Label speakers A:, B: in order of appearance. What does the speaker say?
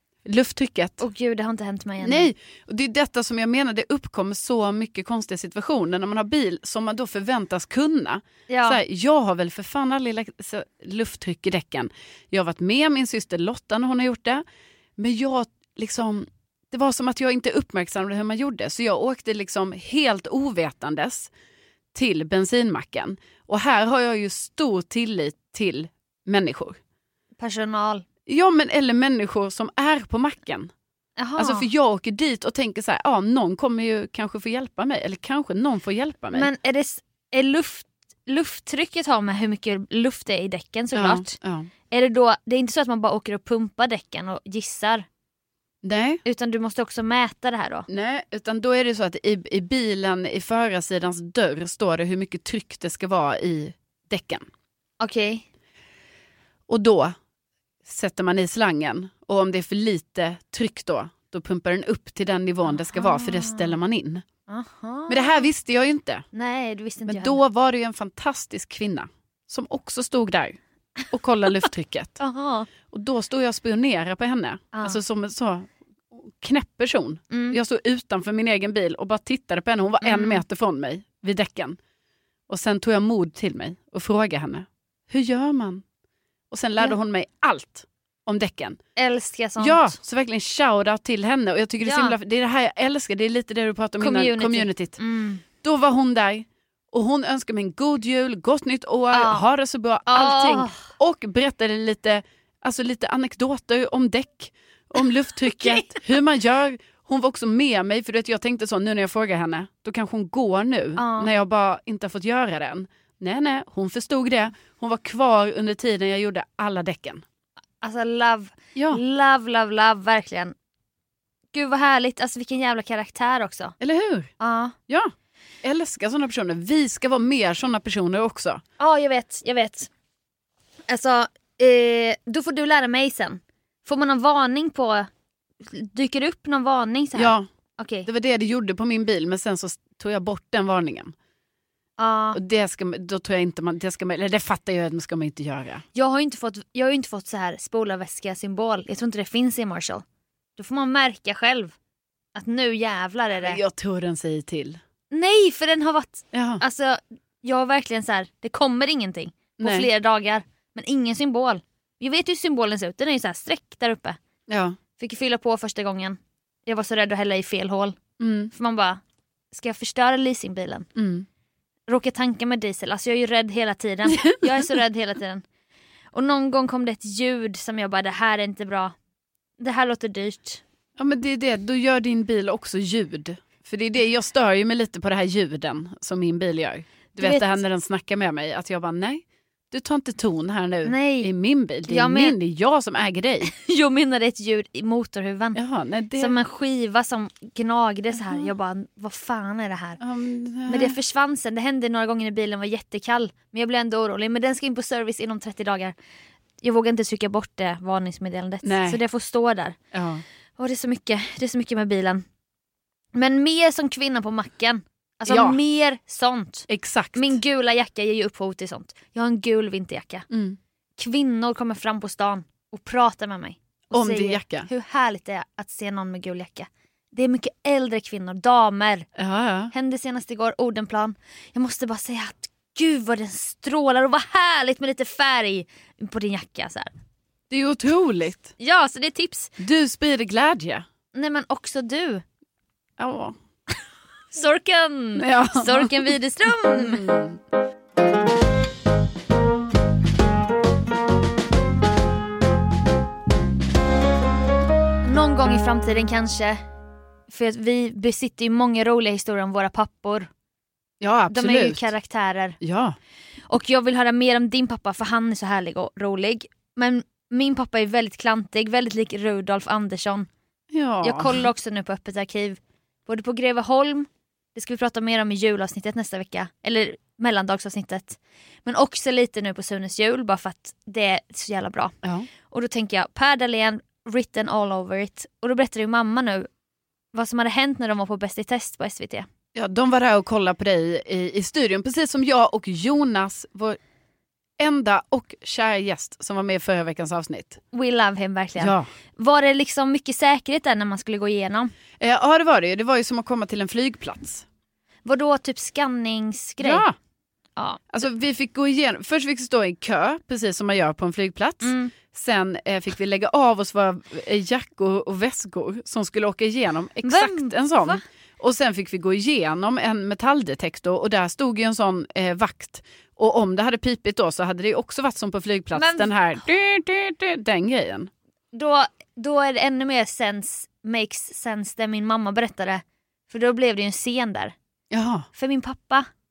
A: Lufttrycket.
B: Och gud, det har inte hänt mig än.
A: Nej, och det är detta som jag menar, det uppkommer så mycket konstiga situationer när man har bil som man då förväntas kunna.
B: Ja.
A: Så här, jag har väl för fan aldrig lagt så, lufttryck i däcken. Jag har varit med min syster Lotta när hon har gjort det. Men jag liksom, det var som att jag inte uppmärksammade hur man gjorde. Så jag åkte liksom helt ovetandes till bensinmacken. Och här har jag ju stor tillit till människor.
B: Personal.
A: Ja, men eller människor som är på macken.
B: Jaha.
A: Alltså för jag åker dit och tänker så här, ja någon kommer ju kanske få hjälpa mig eller kanske någon får hjälpa mig.
B: Men är, det, s- är luft, lufttrycket har med hur mycket luft det är i däcken såklart.
A: Ja, ja.
B: Är det, då, det är inte så att man bara åker och pumpar däcken och gissar.
A: Nej.
B: Utan du måste också mäta det här då.
A: Nej, utan då är det så att i, i bilen i förarsidans dörr står det hur mycket tryck det ska vara i däcken.
B: Okej.
A: Och då sätter man i slangen och om det är för lite tryck då, då pumpar den upp till den nivån det ska vara för det ställer man in.
B: Aha.
A: Men det här visste jag ju inte.
B: Nej, du visste inte
A: Men
B: jag
A: då var det ju en fantastisk kvinna som också stod där och kollade lufttrycket.
B: heller. Aha.
A: Och då stod jag och spionerade på henne.
B: Ja.
A: Alltså som en så knäpp person.
B: Mm.
A: Jag stod utanför min egen bil och bara tittade på henne. Hon var en
B: Mm.
A: meter från mig vid däcken. Och sen tog jag mod till mig och frågade henne. Hur gör man? Och sen lärde
B: Ja.
A: hon mig allt om däcken.
B: Älskar sånt.
A: Ja, så verkligen shout-out till henne. Och jag tycker det är, så
B: Ja.
A: himla, det är det här jag älskar. Det är lite det du pratade om innan,
B: Community.
A: communityt.
B: Mm.
A: Då var hon där och hon önskade mig en god jul, gott nytt år,
B: Ja.
A: ha det så bra, allting. Och berättade lite, alltså lite anekdoter om däck, om lufttrycket, hur man gör. Hon var också med mig, för du vet, jag tänkte så nu när jag frågar henne, då kanske hon går nu
B: Ja.
A: när jag bara inte har fått göra den. Nej, nej, hon förstod det. Hon var kvar under tiden jag gjorde alla däcken.
B: Alltså love,
A: Ja,
B: love, love, love verkligen. Gud vad härligt, alltså vilken jävla karaktär också.
A: eller hur?
B: Ja,
A: Ja. Älskar sådana personer. Vi ska vara mer sådana personer också.
B: ja jag vet, jag vet. Alltså, eh, då får du lära mig sen. Får man någon varning på, dyker det upp någon varning så här?
A: Ja,
B: Okej.
A: det var det det gjorde på min bil, men sen så tog jag bort den varningen.
B: Ja.
A: Och det ska man, då tror jag inte man, det ska man, eller det fattar jag att man ska man inte göra.
B: Jag har ju inte fått, jag har ju inte fått så här spolarväska symbol. Jag tror inte det finns i Marshall. Då får man märka själv. Att nu jävlar är det.
A: Jag tror den säger till.
B: Nej för den har varit
A: Ja,
B: Alltså jag har verkligen så här, det kommer ingenting på
A: Nej.
B: flera dagar. Men ingen symbol. Jag vet ju hur symbolen ser ut, den är ju så här streck där uppe.
A: ja.
B: Fick ju fylla på första gången. Jag var så rädd att hälla i fel hål.
A: Mm,
B: För man bara, ska jag förstöra leasingbilen?
A: mm.
B: Råkar tanka med diesel, alltså jag är ju rädd hela tiden. Jag är så rädd hela tiden. Och någon gång kom det ett ljud som jag bara, det här är inte bra. Det här låter dyrt.
A: ja men det är det, då gör din bil också ljud. För det är det, jag stör ju mig lite på det här ljuden som min bil gör. Du,
B: Du
A: vet,
B: vet-
A: det här när den snackar med mig, att jag bara nej, du tar inte ton här nu.
B: Nej.
A: I min bil, det är,
B: Jag men-
A: min, det är jag som äger dig.
B: Jag menade ett ljud i motorhuven.
A: Jaha, nej det...
B: Som en skiva som gnagde så här.
A: Jaha.
B: Jag bara, vad fan är det här?
A: Ja, men-
B: Men det försvann sen. Det hände några gånger när bilen var jättekall. Men jag blev ändå orolig. Men den ska in på service inom 30 dagar. Jag vågar inte trycka bort det varningsmeddelandet.
A: Nej.
B: Så det får stå där.
A: ja.
B: Och det är så mycket. Det är så mycket med bilen. Men mer som kvinna på macken. Alltså
A: Ja.
B: mer sånt.
A: Exakt.
B: Min gula jacka ger ju upphov till sånt. Jag har en gul vinterjacka.
A: Mm.
B: Kvinnor kommer fram på stan och pratar med mig. Och
A: Om din jacka.
B: Hur härligt det är att se någon med gul jacka. Det är mycket äldre kvinnor, damer.
A: Ja, ja.
B: Hände senast igår, Odenplan. Jag måste bara säga att gud vad den strålar och vad härligt med lite färg på din jacka. Så här.
A: Det är ju otroligt.
B: Ja, så det är tips.
A: Du sprider glädje.
B: Nej men också du.
A: Ja.
B: Sorken!
A: Ja.
B: Sorken Widerström!
A: Mm.
B: Någon gång i framtiden kanske. För att vi besitter ju många roliga historier om våra pappor.
A: Ja,
B: De är ju
A: absolut.
B: karaktärer.
A: ja.
B: Och jag vill höra mer om din pappa för han är så härlig och rolig. Men min pappa är väldigt klantig, väldigt lik Rudolf Andersson.
A: ja.
B: Jag kollar också nu på Öppet arkiv. Både på Greveholm, det ska vi prata mer om i julavsnittet nästa vecka. Eller mellandagsavsnittet. Men också lite nu på Sunes jul bara för att det är så jävla bra.
A: Ja.
B: Och då tänker jag Per Dahlén, written all over it. Och då berättar ju mamma nu vad som hade hänt när de var på Bäst i test på SVT.
A: ja, de var där och kollade på dig i, i studion, precis som jag och Jonas, vår enda och kära gäst som var med i förra veckans avsnitt.
B: We love him verkligen. Var det liksom mycket säkerhet där när man skulle gå igenom?
A: Eh, ja, det var det ju. Det var ju som att komma till en flygplats.
B: Var då typ skanningsgrej?
A: Ja.
B: Ja.
A: Alltså, vi fick gå igenom, först fick vi stå i en kö, precis som man gör på en flygplats.
B: Mm.
A: Sen eh, fick vi lägga av oss våra eh, jackor och väskor som skulle åka igenom exakt
B: Vem?
A: en sån.
B: Va?
A: Och sen fick vi gå igenom en metalldetektor och där stod ju en sån eh, vakt. Och om det hade pipit då så hade det ju också varit som på flygplats,
B: Men-
A: den här du, du, du, den grejen.
B: då, då är det ännu mer sense, makes sense det min mamma berättade. För då blev det ju en scen där.
A: Jaha.
B: För min pappa